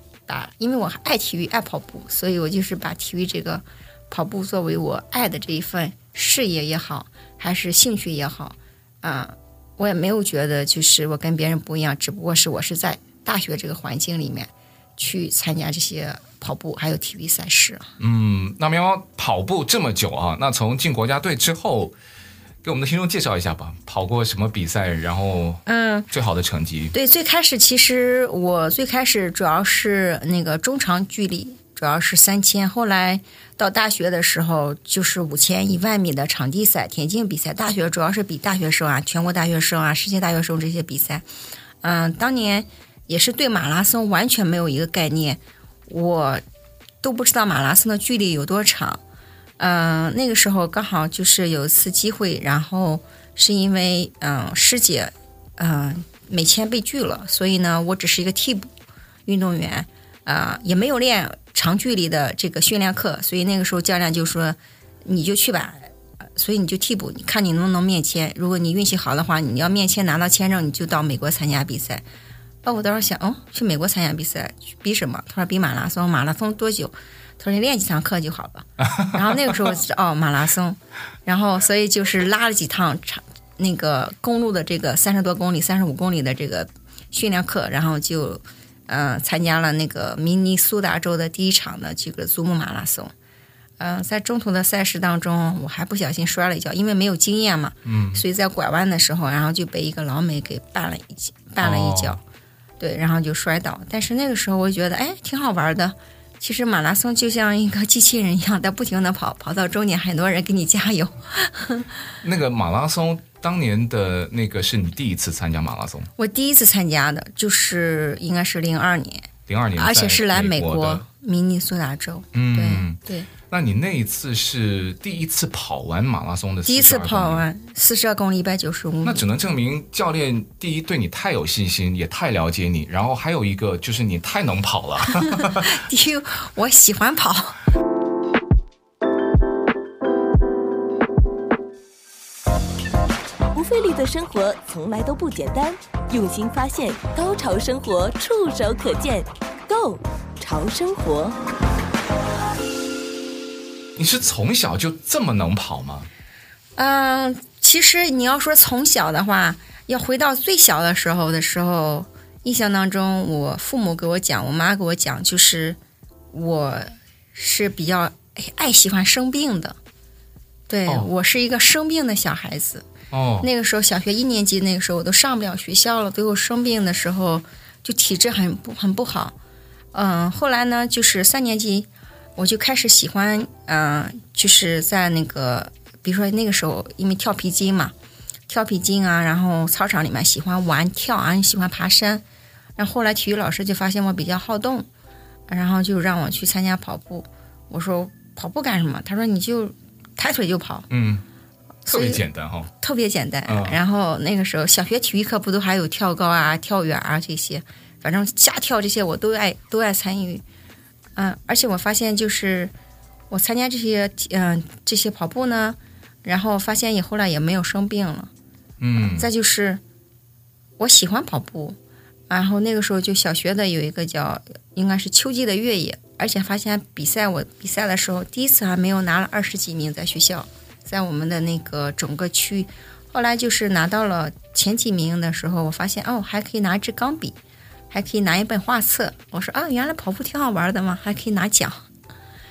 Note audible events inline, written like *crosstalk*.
打，因为我爱体育爱跑步，所以我就是把体育这个跑步作为我爱的这一份事业也好，还是兴趣也好，啊、我也没有觉得就是我跟别人不一样，只不过是我是在大学这个环境里面去参加这些跑步还有体育赛事。嗯？那苗苗跑步这么久啊，那从进国家队之后，给我们的听众介绍一下吧，跑过什么比赛，然后嗯，最好的成绩？对，最开始其实我最开始主要是那个中长距离，主要是三千。后来到大学的时候，就是五千、一万米的场地赛、田径比赛。大学主要是比大学生啊，全国大学生啊、世界大学生这些比赛。嗯，当年也是对马拉松完全没有一个概念，我都不知道马拉松的距离有多长。嗯、那个时候刚好就是有一次机会，然后是因为嗯、师姐嗯、美签被拒了，所以呢，我只是一个替补运动员，啊、也没有练长距离的这个训练课，所以那个时候教练就说，你就去吧，呃所以你就替补，你看你能不能面签。如果你运气好的话，你要面签拿到签证，你就到美国参加比赛。哦，我当时想，哦，去美国参加比赛，比什么？他说比马拉松，马拉松多久？他说你练几堂课就好了。然后那个时候我知道哦，马拉松，然后所以就是拉了几趟长那个公路的这个三十多公里、三十五公里的这个训练课，然后就呃参加了那个明尼苏达州的第一场的这个珠穆马拉松。嗯、在中途的赛事当中，我还不小心摔了一跤，因为没有经验嘛，嗯，所以在拐弯的时候，然后就被一个老美给绊了一绊了一跤，哦对，然后就摔倒。但是那个时候我就觉得，哎，挺好玩的。其实马拉松就像一个机器人一样，在不停的跑，跑到终点，很多人给你加油。那个马拉松当年的那个是你第一次参加马拉松，我第一次参加的就是应该是零二年，零二年，而且是来美美国的。明尼苏达州。嗯，对对，那你那一次是第一次跑完马拉松的，第一次跑，完四十二公里，一百九十五米那。只能证明教练第一对你太有信心，也太了解你，然后还有一个就是你太能跑了。 *laughs* *laughs* 第一，我喜欢跑。不费力的生活从来都不简单，用心发现，高潮生活触手可见 g o 潮生活。你是从小就这么能跑吗？嗯，其实你要说从小的话，要回到最小的时候的时候，印象当中，我父母给我讲，我妈给我讲，就是我是比较哎爱喜欢生病的，对、哦我是一个生病的小孩子。哦，那个时候小学一年级，那个时候我都上不了学校了，最后生病的时候就体质很不很不好。嗯，后来呢，就是三年级我就开始喜欢，嗯、就是在那个，比如说那个时候因为跳皮筋嘛，跳皮筋啊，然后操场里面喜欢玩跳啊，喜欢爬山。然后后来体育老师就发现我比较好动，然后就让我去参加跑步。我说跑步干什么？他说你就抬腿就跑。嗯，特所以别简单哈、哦。特别简单。嗯然后那个时候小学体育课不都还有跳高啊、跳远啊这些，反正瞎跳这些我都爱都爱参与。嗯，而且我发现就是呃我参加这些嗯、这些跑步呢，然后发现也后来也没有生病了。嗯，再就是我喜欢跑步，然后那个时候就小学的有一个叫应该是秋季的越野，而且发现比赛我比赛的时候第一次还没有拿了二十几名在学校，在我们的那个整个区，后来就是拿到了前几名的时候，我发现哦还可以拿一支钢笔，还可以拿一本画册，我说啊原来跑步挺好玩的嘛，还可以拿奖。